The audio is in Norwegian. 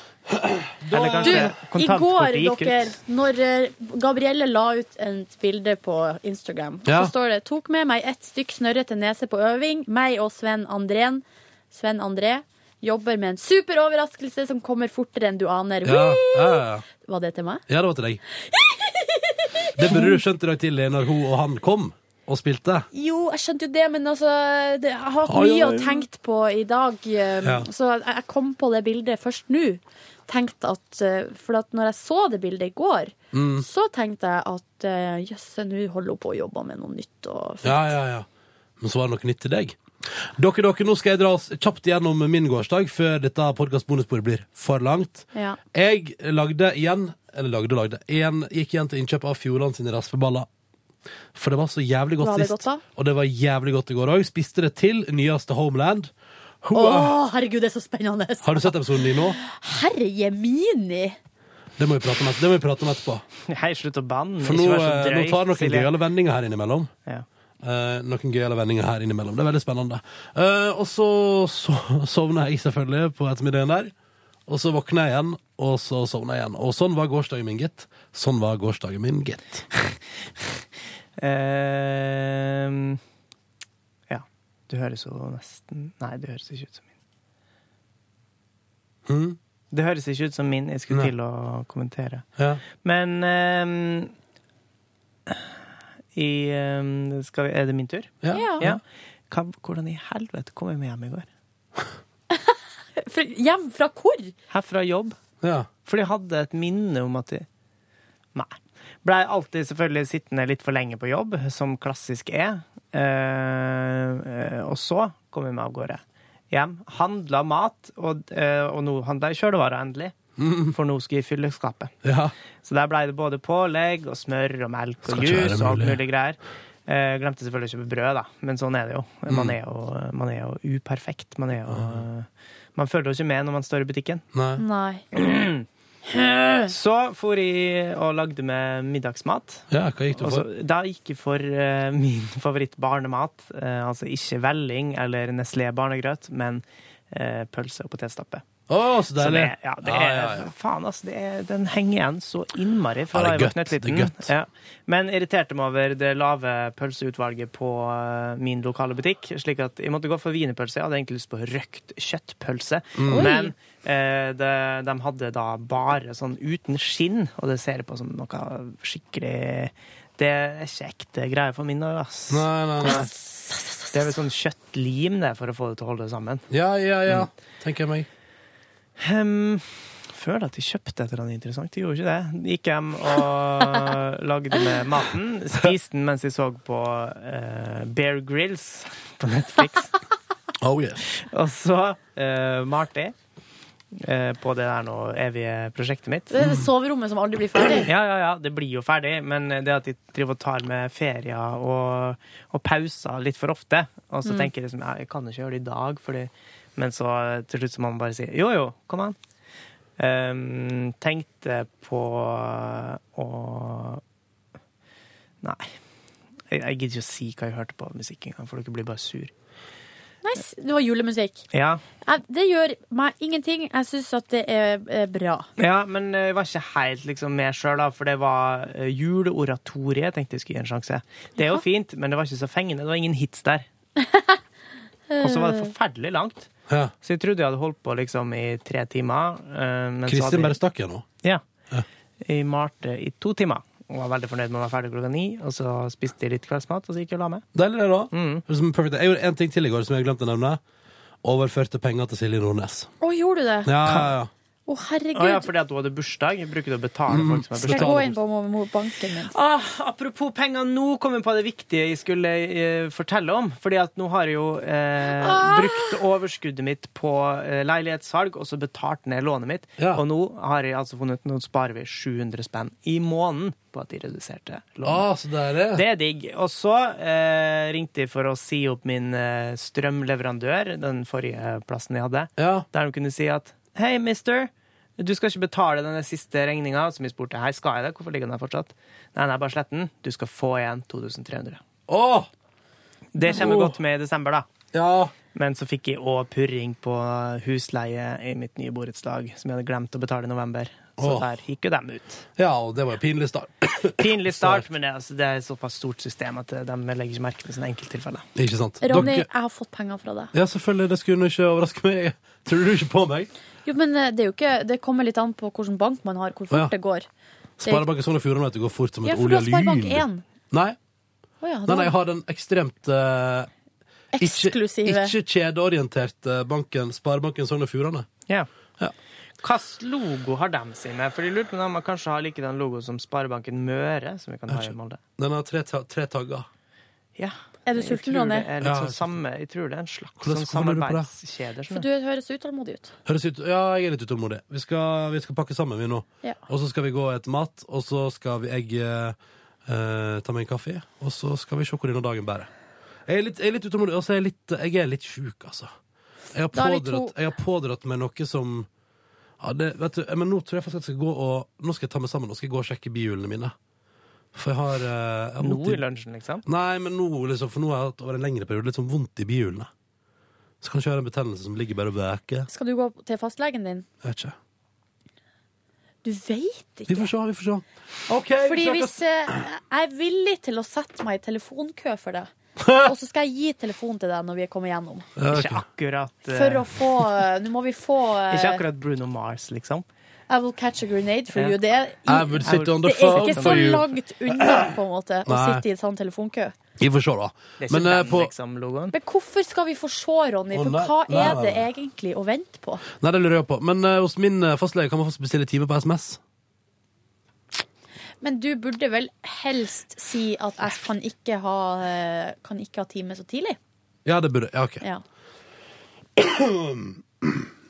Eller Du, kanskje i går, kontantkortet gikk dere, ut. når eh, Gabrielle la ut et bilde på Instagram, Ja. så står det 'Tok med meg ett stykk snørrete nese på øving'. Meg og Sven Andrén Sven André jobber med en super overraskelse som kommer fortere enn du aner. Ja, ja, ja. Var det til meg? ja, det var til deg. Det burde du skjønt i dag tidlig, når hun og han kom og spilte. Jo, jeg skjønte jo det, men altså, det, jeg har hatt Ai, mye ai. å tenke på i dag. eh, Ja. Så jeg- jeg kom på det bildet først nå. Tenkte at, eh, for at når jeg så det bildet i går, så tenkte jeg at eh, jøss, nå holder hun på å jobbe med noe nytt. Og Ja, ja, ja. Men så var det noe nytt til deg. Dere, dere, nå skal jeg dra oss kjapt gjennom min gårsdag før dette podkastbonusbordet blir for langt. Ja. Jeg lagde igjen Eller lagde og lagde igjen, Gikk igjen til innkjøp av Fjordland sine raspeballer For det var så jævlig godt Var det sist godt da? Og det var jævlig godt i går også Spiste det til nyeste Homeland Hoa. Å, herregud, det er så spennende! Har du sett episoden din nå? Herre jemini! Det må vi prate om, et, det må vi prate om etterpå Hei, slutt å banne. For nå, Ikke vær så eh, nå drøy, tar noen Silje. gøyale vendinger her innimellom Ja. Eh, noen gøyale vendinger her innimellom. Det er veldig spennende. Eh, og så, så sovna jeg selvfølgelig på ettermiddagen der. Og så våkna jeg igjen, og så sovna jeg igjen. Og sånn var gårsdagen min, gitt. Sånn var gårsdagen min, gitt. Ehm, ja. Du høres jo nesten Nei, du høres ikke ut som min. Mhm. Det høres ikke ut som min. Jeg skulle Nei. til å kommentere. Ja. Men ehm, i, ehm, skal vi, Er det min tur? Ja. Ja. Ja. Hva, hvordan i helvete kom jeg meg hjem i går? For, hjem fra hvor? Herfra jobb? Ja. Fordi jeg hadde et minne om at jeg Nei. Blei alltid selvfølgelig sittende litt for lenge på jobb, som klassisk er. Eh, eh, og så kom jeg meg av gårde. Hjem. Handla mat, og, eh, og nå handla jeg kjølevarer endelig. For nå skal jeg fylle skapet. ja. Så der blei det både pålegg og smør og melk Skal og ikke juice være og alt mulig. mulig greier. Eh, glemte selvfølgelig å kjøpe brød, da, men sånn er det jo. Mm. Man er jo, man er jo uperfekt. Man, er jo, man følger jo ikke med når man står i butikken. Nei. Nei. Så for jeg og lagde med middagsmat. Ja, hva gikk du Og så- for? Da gikk jeg for eh, min favorittbarnemat. Uh, altså ikke velling eller Nestlé barnegrøt, men eh, pølse og potetstappe. Å, så Så deilig. det- ja, det er, Ja, ja, ja. Faen, altså. Det er, den henger igjen så innmari fra Ja, da det er jeg var godt, det er knøttliten. godt. Ja. Men irriterte meg over det lave pølseutvalget på eh, min lokale butikk. Slik at jeg måtte gå for wienerpølse. Jeg hadde egentlig lyst på røkt kjøttpølse. Mm. Oi. Men eh, det, de hadde da bare sånn uten skinn, og det ser jeg på som noe skikkelig Det er ikke ekte greier for min del, ass. Nei, nei, nei. Det er vel sånn kjøttlim det, for å få det til å holde det sammen. Mm. Ja, ja, ja. Tenker jeg meg. Um, føler at jeg kjøpte et eller annet interessant. Jeg gjorde ikke det. Gikk hjem og lagde med maten. Spiste den mens jeg så på eh, Bear Grills på Netflix. Og så uh, malte jeg eh, på det der nå evige prosjektet mitt. Det er det soverommet som aldri blir ferdig. Ja, ja, ja, det blir jo ferdig, men det at de driver og tar med ferier og, og pauser litt for ofte, og så Mm. tenker jeg liksom, ja, jeg kan jo ikke gjøre det i dag, fordi, men så til slutt så må man bare si, jo jo, kom an. Ehm, tenkte på å Nei. Jeg, jeg gidder ikke å si hva jeg hørte på av musikk engang, for dere blir bare sur. Nice. Det var julemusikk. Ja, Jeg- Det gjør meg ingenting. Jeg syns at det er eh, bra. Ja, men eh, jeg var ikke helt liksom, med sjøl, da, for det var eh, juleoratoriet jeg tenkte jeg skulle gi en sjanse. Det er jo fint, men det var ikke så fengende. Det var ingen hits der. Og så Eh. var det forferdelig langt. Ja. Så jeg trodde jeg hadde holdt på liksom i tre timer. eh, men så hadde jeg- Kristin bare stakk igjen nå. Ja. Jeg malte i to timer. Og var veldig fornøyd med å være ferdig klokka ni. Og så spiste jeg litt kveldsmat, og så gikk jeg og la meg. Deilig det, da. Mm. Det er som perfect. Jeg gjorde én ting til i går som jeg glemte å nevne. Overførte penger til Silje Nordnes. Å, gjorde du det? Ja, ja, ja. Å, herregud. Å ja, fordi at hun hadde bursdag. Jeg bruker det å betale folk som har Skal jeg bursdag. gå inn på mo- mo- banken min? Ah, apropos penger, nå kom jeg på det viktige jeg skulle eh, fortelle om. Fordi at nå har jeg jo eh, brukt overskuddet mitt på eh, leilighetssalg, og så betalt ned lånet mitt. Og nå har jeg altså funnet Nå sparer vi 700 spenn i måneden på at de reduserte lånet. Ah, så deilig. Det er digg. Og så eh, ringte jeg for å si opp min eh, strømleverandør, den forrige plassen jeg hadde, der de kunne si at Hei, mister. Du skal ikke betale denne siste regninga. Som jeg spurte hei, skal jeg det? Hvorfor ligger den der fortsatt? Nei, nei, bare slett den. Du skal få igjen 2300. Åh! Det kommer Åh. godt med i desember, da. Ja. Men så fikk jeg òg purring på husleie i mitt nye borettslag, som jeg hadde glemt å betale i november. Så Åh. der gikk jo dem ut. Ja, og det var jo pinlig start. Pinlig start, men det, er- altså, det er et såpass stort system at eh, de legger ikke merke til sånne enkelttilfeller. Ikke sant? Ronny, Dere- jeg har fått penger fra deg. Ja, selvfølgelig. Det skulle ikke overraske meg. Tror du ikke på meg? Jo, men eh, det, er jo ikke, det kommer litt an på hvilken bank man har, hvor Å, ja. fort det går. Det er- Sparebanken Sogn og Fjordane vet du, går fort som et Ja, for du olje har og Sparebank lyn. 1. Nei, Å ja, nei, da- nei, jeg har den ekstremt eh, Eksklusive. Ikke, ikke kjedeorienterte banken, Sparebanken Sogn og Fjordane. Ja. Hvilken logo har de sine? For jeg lurer på om de kanskje har like den logoen som Sparebanken Møre, som vi kan ha i Molde. Den har tre, ta- tre tagger. Ja. Er du Jeg sulten, tror Ronny? det er litt Ja, sånn jeg er samme, jeg tror det er en slags Hvordan- sånn hvorfor lurer du på det? samarbeidskjeder. For du høres utålmodig ut. Høres ut, ja, jeg er litt utålmodig. Vi skal, vi skal pakke sammen, vi nå. Ja. Og så skal vi gå og ete mat, og så skal vi, jeg eh, eh, ta meg en kaffe, og så skal vi se hvor denne dagen bærer. Jeg er litt, jeg er litt utålmodig, og så er jeg litt, jeg er litt sjuk, altså. Jeg har, Da er vi to. pådratt, jeg har pådratt meg noe som ja, det, vet du, Men nå tror jeg faktisk at jeg skal gå og Nå skal jeg ta meg sammen og skal jeg gå og sjekke bihulene mine. For jeg har, eh, jeg har Nå vondt i- i lunsjen, liksom? Nei, men nå, liksom, for nå har jeg hatt over en lengre periode litt sånn vondt i bihulene. Så kanskje jeg har en betennelse som ligger bare og veker. Skal du gå til fastlegen din? Jeg vet ikke. Du veit ikke. Vi får se, vi får se. OK, Fordi vi hvis snakkes. eh, jeg er villig til å sette meg i telefonkø for deg, og så skal jeg gi telefonen til deg når vi kommer gjennom. Ikke akkurat eh, For å få eh, Nå må vi få eh, Ikke akkurat Bruno Mars, liksom. I will catch a grenade for Ja. you. Det er, I would sit on the det er phone ikke så for you. langt unna på en måte å Nei. sitte i en sånn telefonkø. Vi får se, da. Det er ikke Men eh, den, på liksom, logoen. Men hvorfor skal vi få se, Ronny? Å, For nei, hva nei, er nei, det nei. egentlig å vente på? Nei, det lurer jeg på. Men eh, hos min eh, fastlege kan man faktisk bestille time på SMS. Men du burde vel helst si at jeg kan ikke ha, eh, kan ikke ha time så tidlig? Ja, det burde Ja, OK.